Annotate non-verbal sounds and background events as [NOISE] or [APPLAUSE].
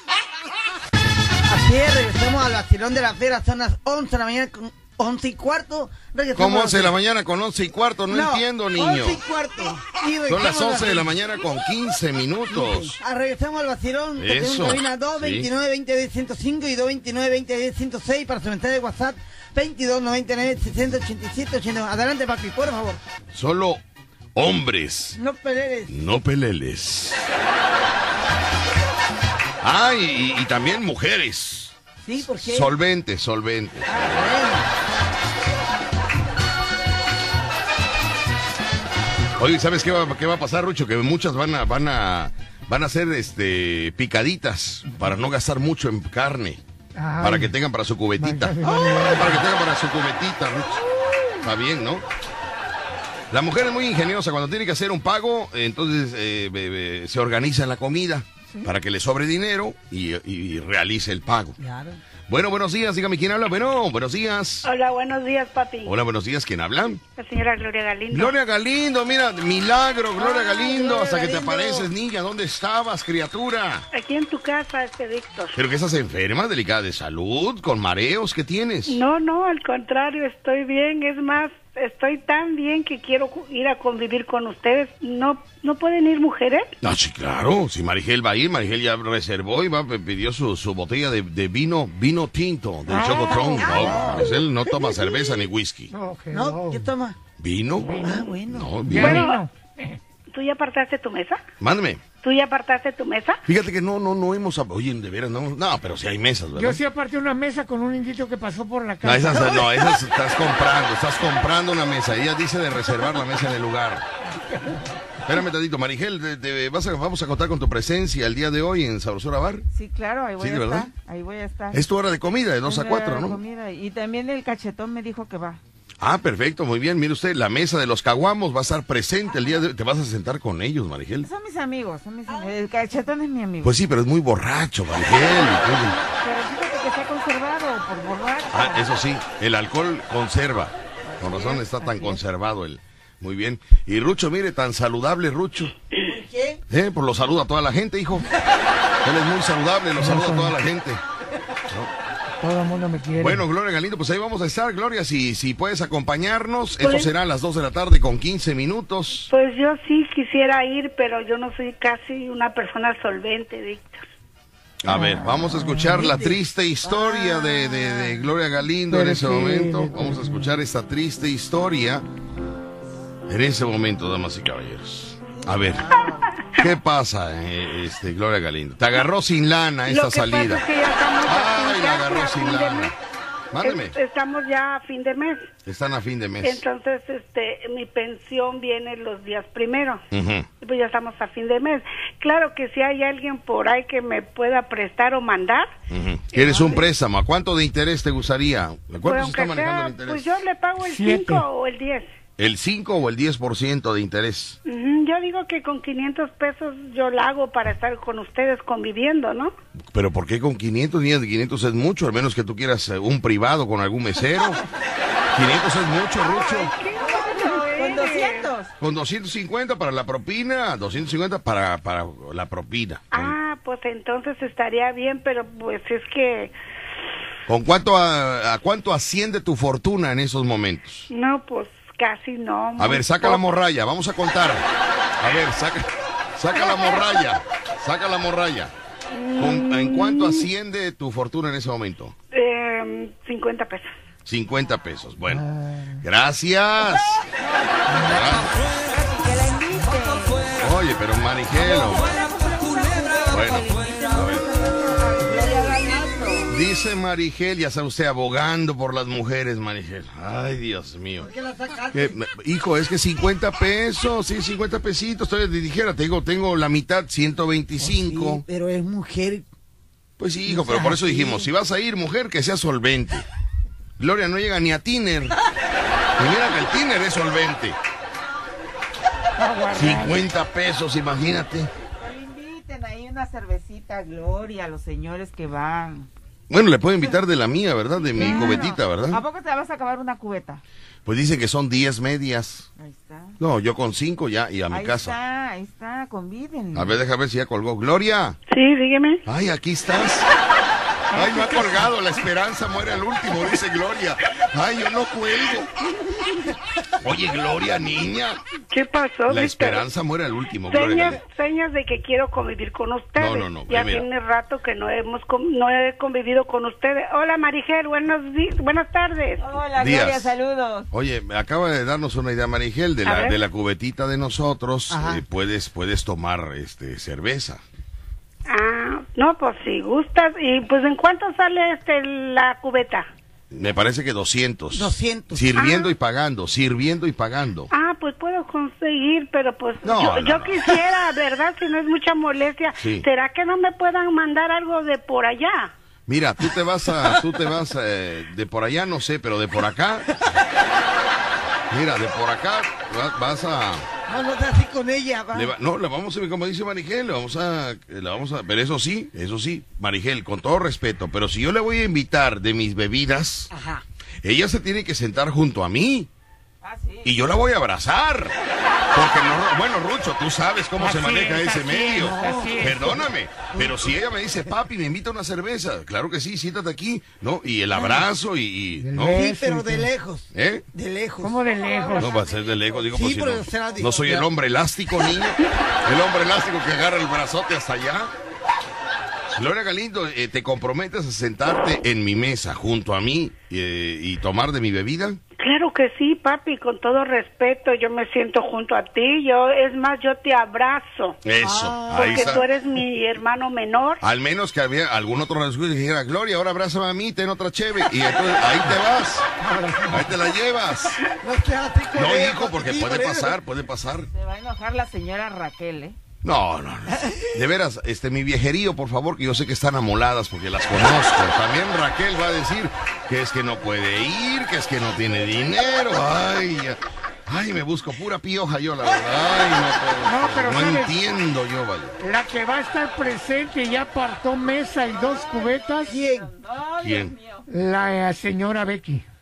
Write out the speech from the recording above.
Así es, regresamos al vacilón de la feria. Son las 11 de la mañana con 11 y cuarto. Regresamos ¿Cómo a 11 de la mañana con 11 y cuarto? No, entiendo, niño. 11 y cuarto. Y Son las al 11 de la mañana con 15 minutos. Ah, regresamos al vacilón. Eso, tengo en cabina 2 sí. 29 20 10 105 y 2 29 20 10 106 para su mensaje de WhatsApp 22 99 60 87 89. Adelante, papi, por favor. Solo hombres, No pelees. no peleles. Ah, y, también mujeres. Sí, ¿por qué? Solventes, solventes. Oye, ¿sabes qué va, qué va a pasar, Rucho? Que muchas van a, van a, van a hacer este picaditas para no gastar mucho en carne. Ay. Para que tengan para su cubetita. Ay, para que tengan para su cubetita. Está bien, ¿no? La mujer es muy ingeniosa. Cuando tiene que hacer un pago, entonces eh, se organiza en la comida para que le sobre dinero y, y realice el pago. Claro. Bueno, buenos días. Dígame quién habla. Bueno, buenos días. Hola, buenos días, papi. Hola, buenos días. ¿Quién habla? La señora Gloria Galindo. Gloria Galindo, mira, milagro, Gloria Ay, Galindo, Gloria hasta que te apareces, niña, ¿dónde estabas, criatura? Aquí en tu casa, este Víctor. ¿Pero que estás enferma, delicada de salud, con mareos, qué tienes? No, no, al contrario, estoy bien. Es más, estoy tan bien que quiero ir a convivir con ustedes. ¿No, no pueden ir mujeres? Ah, sí, claro. Si Marigel va a ir, Marigel ya reservó y va, pidió su, su botella de, de vino, vino tinto del Chocotron. No, Maricel no toma cerveza ni whisky. No, que ¿No? no. ¿Qué toma? ¿Vino? Ah, bueno. No, vino. vino. ¿Tú ya apartaste tu mesa? Mándeme. ¿Tú ya apartaste tu mesa? Fíjate que no, no, no hemos... Oye, de veras, no. No, pero sí hay mesas, ¿verdad? Yo sí aparté una mesa con un indito que pasó por la No, casa. esas, no, esas estás comprando, estás comprando una mesa. Ella dice de reservar la mesa en el lugar. [LAUGHS] Espérame tantito, Marigel, te- te vas a- vamos a contar con tu presencia el día de hoy en Sabrosura Bar. Sí, claro, ahí voy Sí, a estar. Ahí voy a estar. Es tu hora de comida, de 2 a Es 4, la ¿no? comida. Y también el cachetón me dijo que va. Ah, perfecto, muy bien. Mire usted, la mesa de los caguamos va a estar presente el día de hoy. Te vas a sentar con ellos, Marigel. Son mis amigos, son mis amigos. El cachetón es mi amigo. Pues sí, pero es muy borracho, Marigel. Pero fíjate que está conservado por borracho. Ah, eso sí, el alcohol conserva. Con razón está tan conservado el. Muy bien. Y Rucho, mire, tan saludable Rucho. ¿Por qué? ¿Eh? Pues lo saluda a toda la gente, hijo. Él es muy saludable, lo saluda a toda la gente. Todo el mundo me quiere. Bueno, Gloria Galindo, pues ahí vamos a estar, Gloria, si, si puedes acompañarnos. Esto Pues- será a las 2 de la tarde con 15 minutos. Pues yo sí quisiera ir, pero yo no soy casi una persona solvente, Víctor. A ver, vamos a escuchar la triste historia de, de- de Gloria Galindo en ese momento. Vamos a escuchar esta triste historia en ese momento, damas y caballeros. A ver, [LAUGHS] ¿qué pasa, eh, este, Gloria Galindo? Te agarró sin lana esta Lo que salida. pasa es que ya estamos a Ay, la ya agarró a sin fin de lana. mes. Mándeme. Es- Estamos ya a fin de mes. Están a fin de mes. Entonces, este, mi pensión viene los días primero. Ujú. Pues ya estamos a fin de mes. Claro que si hay alguien por ahí que me pueda prestar o mandar, Ujú. ¿Quieres un préstamo? ¿A cuánto de interés te gustaría? ¿A pues ¿Cuánto se está manejando sea, el interés? pues yo le pago el Siete. 5 o el 10. ¿El 5 o el 10% de interés? Yo digo que con 500 pesos yo la hago para estar con ustedes conviviendo, ¿no? ¿Pero por qué con 500? Niñas de 500 es mucho, al menos que tú quieras eh, un privado con algún mesero. [LAUGHS] 500 es mucho, Rucho. ¡Qué malo Con eres! 200. Con 250 para la propina, 250 para, para la propina. Con, Ah, pues entonces estaría bien, pero pues es que ¿con cuánto a, a cuánto asciende tu fortuna en esos momentos? no, pues casi no. A ver, saca la morralla, vamos a contar. A ver, saca, saca la morralla, saca la morralla. ¿Con- ¿En cuánto asciende tu fortuna en ese momento? Eh, 50 pesos. 50 pesos. Bueno, gracias. La invite. Oye, pero Marigelo. Bueno. Dice Marigel, ya está usted abogando por las mujeres, Marigel. Ay, Dios mío. ¿Por qué la sacaste? Me- hijo, es que 50 pesos, sí, 50 pesitos. Todavía te dijera, te digo, tengo la mitad, 125. Sí, pero es mujer. Pues sí, hijo, pero por eso dijimos, si vas a ir, mujer, que sea solvente. Gloria no llega ni a Tiner. Y mira que el Tiner es solvente. 50 pesos, imagínate. Que le inviten ahí una cervecita, Gloria, a los señores que van. Bueno, le puedo invitar de la mía, ¿verdad? De mi Claro. cubetita, ¿A ¿verdad? poco te vas a acabar una cubeta? Pues dice que son 10 medias. Ahí está. No, yo con 5 ya y a mi ahí casa. está, ahí está, conviden. A ver, deja ver si ya colgó. Gloria. Sí, dígame. Ay, aquí estás. Ay, no ha colgado. La esperanza muere al último, dice Gloria. Ay, yo no cuelgo. Oye, Gloria, niña. ¿Qué pasó, La Víctor? esperanza muere al último, Gloria. Señas, señas de que quiero convivir con ustedes. No, no, no, Ya mira. tiene rato que no hemos no he convivido con ustedes. Hola, Marigel, buenos buenas tardes. Hola, Días. Gloria, saludos. Oye, me acaba de darnos una idea, Marigel, de la, de la cubetita de nosotros. Eh, puedes, puedes tomar este cerveza. Ah, no, pues si gustas. ¿Y pues en cuánto sale este la cubeta? Me parece que 200. 200. Sirviendo Ah. y pagando, sirviendo y pagando. Ah, pues puedo conseguir, pero pues No, yo, no, yo no. quisiera, ¿verdad? Si no es mucha molestia. Sí. ¿Será que no me puedan mandar algo de por allá? Mira, tú te vas a, tú te vas eh, de por allá, no sé, pero de por acá. Mira, de por acá va- vas a, Seas así con ella, va. le va- no, le vamos a, como dice Marigel, le vamos a, le vamos a, pero eso sí, eso sí, Marigel, con todo respeto, pero si yo le voy a invitar de mis bebidas, Ajá. ella se tiene que sentar junto a mí Ah, sí. y yo la voy a abrazar. Porque no, bueno, Rucho, tú sabes cómo se maneja es, ese medio. es, así es. Perdóname, pero si ella me dice, papi, me invita a una cerveza, claro que sí, siéntate aquí, ¿no? Y el abrazo y, y- ¿no? Sí, pero de lejos. ¿Eh? De lejos. ¿Cómo de lejos? No va a ser de lejos, digo, Sí, pues si pero no, no soy el hombre elástico, niño. El hombre elástico que agarra el brazote hasta allá. Gloria Galindo, eh, ¿te comprometes a sentarte en mi mesa junto a mí eh, y tomar de mi bebida? Claro que sí, papi, con todo respeto, yo me siento junto a ti, yo, es más, yo te abrazo, Eso, ahí porque está. tú eres mi hermano menor. Al menos que había algún otro rasguño y dijera, Gloria, ahora abrázame a mí, ten otra cheve. Y entonces ahí te vas. Ahí te la llevas. No No, hijo, porque puede pasar, puede pasar. Se va a enojar la señora Raquel, ¿eh? No, no, no. De veras, este, mi viejerío, por favor, que yo sé que están amoladas porque las conozco. También Raquel va a decir que es que no puede ir, que es que no tiene dinero. Ay, ay, me busco pura pioja yo, la verdad. Ay, no, puedo- No, pero no ¿sabes? entiendo yo, vaya. La que va a estar presente ya apartó mesa y dos cubetas. ¿Quién? No, ¿Quién? Dios mío. La eh, señora Becky.